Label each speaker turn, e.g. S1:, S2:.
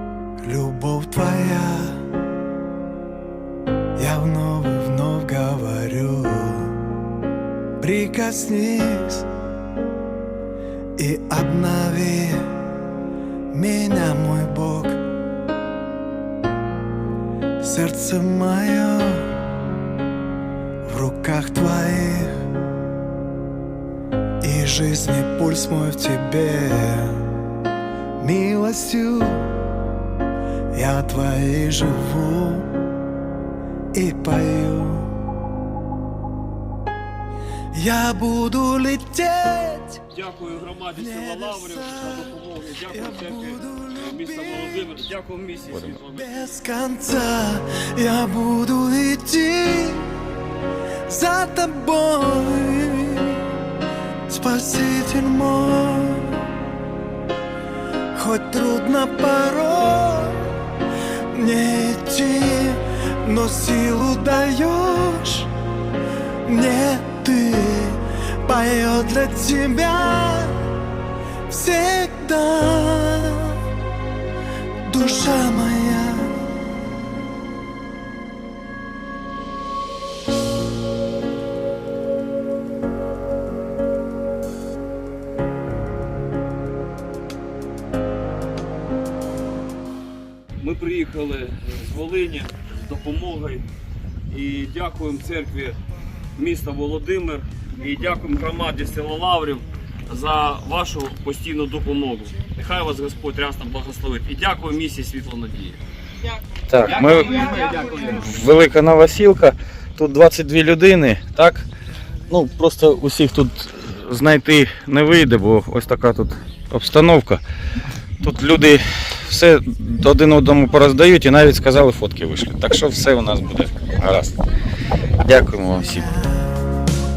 S1: любовь твоя. Я вновь и вновь говорю. Прикоснись и обнови меня, мой Бог. Сердце мое в руках твоих жизни пульс мой в тебе Милостью я твоей живу и пою Я буду лететь
S2: Дякую громаді села Лаврів за допомогу. Дякую церкві міста Володимир. Дякую місії
S1: Без конца я буду идти за тобой. Спаситель мой Хоть трудно порой мне идти Но силу даешь мне ты Поет для тебя всегда душа моя.
S2: Ми приїхали з Волині з допомогою і дякуємо церкві міста Володимир і дякуємо громаді села Лаврів за вашу постійну допомогу. Нехай вас Господь рясно благословить. І дякую місії Світло Надії.
S3: Так, ми велика новосілка. Тут 22 людини, так? Ну, просто усіх тут знайти не вийде, бо ось така тут обстановка. Тут люди все один одному пороздають і навіть сказали фотки вийшли. Так що все у нас буде гаразд. Дякуємо вам всім.